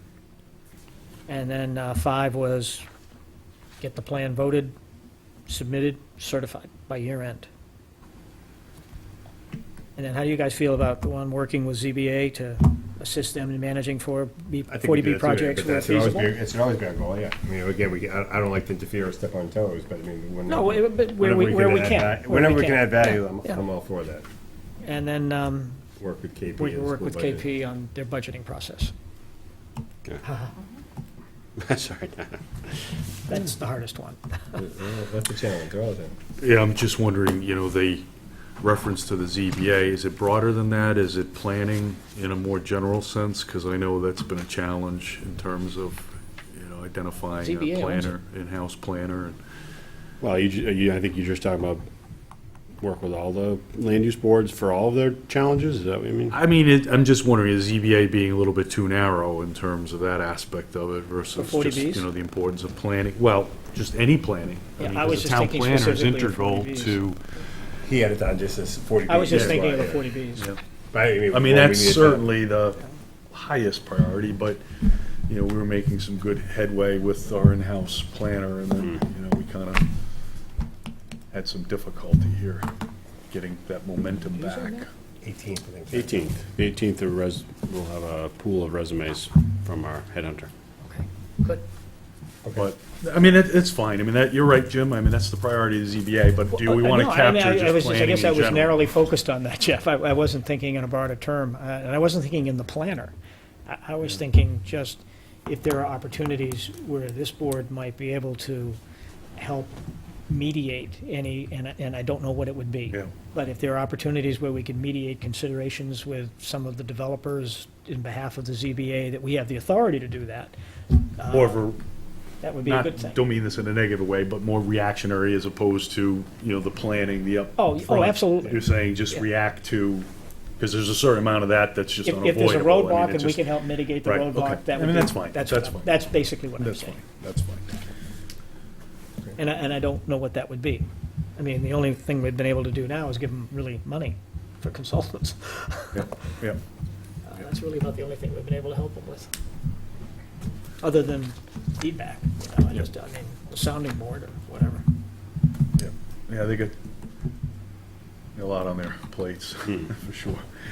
And then uh, five was get the plan voted, submitted, certified by year end. And then how do you guys feel about the one working with ZBA to assist them in managing for B- I think we do 40B that too, projects but where that should always feasible? be- It should always be our goal, yeah. I mean, again, we, I I don't like to interfere or step on toes, but I mean, when. No, where- but where we, whenever where we add can. va- where Whenever we can add value, Yeah, I'm, yeah. I'm all for that. And then um, Work with KP. we and can work school with budget. KP on their budgeting process. Sorry. That's the hardest one. Well, That's a challenge, all of them. Yeah, I'm just wondering, you know, the reference to the ZBA, is it broader than that? Is it planning in a more general sense? Because I know that's been a challenge in terms of, you know, identifying ZBA a owns planner, in-house planner. and- Well, you, ju- you, I think you're just talking about work with all the land use boards for all of their challenges, is that what you mean? I mean, it- I'm just wondering, is ZBA being a little bit too narrow in terms of that aspect of it versus For just, 40Bs? you know, the importance of planning? Well, just any planning. Yeah, mean, I 'cause was the just town thinking planner is specifically of integral 40Bs. to- He had it on just as forty. I was just pages, thinking of the right? 40Bs. But I mean. I mean, well, we that's need to- certainly the highest priority, but, you know, we were making some good headway with our in-house planner, and then, Mm. you know, we kind of had some difficulty here getting that momentum back. Eighteen, I think. Eighteenth, the eighteenth of res, we'll have a pool of resumes from our headhunter. Okay, good. But, I mean, it, it's fine, I mean, that, you're right, Jim, I mean, that's the priority of the ZBA, but do we Well, want no, to I mean, I- I was capture just just- planning I in guess I was general? narrowly focused on that, Jeff. I, I wasn't thinking in a broader term, uh, and I wasn't thinking in the planner. I, I was thinking just if there are opportunities where this board might be able to help mediate any, and, I- and I don't know what it would be. Yeah. But if there are opportunities where we can mediate considerations with some of the developers in behalf of the ZBA, that we have the authority to do that, More of a, that would be a good thing. not, don't mean this in a negative way, but more reactionary as opposed to, you know, the planning, the up. Oh, oh, front. absolutely. You're saying just Yeah. react to, because there's a certain amount of that that's just If, unavoidable. if there's a I mean, roadblock it and we just- can help mitigate the Right, okay. roadblock, that I would be. mean, that's fine. That's fine. That's basically what I'm That's fine, saying. that's fine. And I, and I don't know what that would be. I mean, the only thing we've been able to do now is give them really money for consultants. Yeah, Uh, That's really about the only thing we've been able to help them with. Other than feedback, you know, I just, I mean, a sounding board or whatever. yeah. Yeah, they got a lot on their plates, for sure.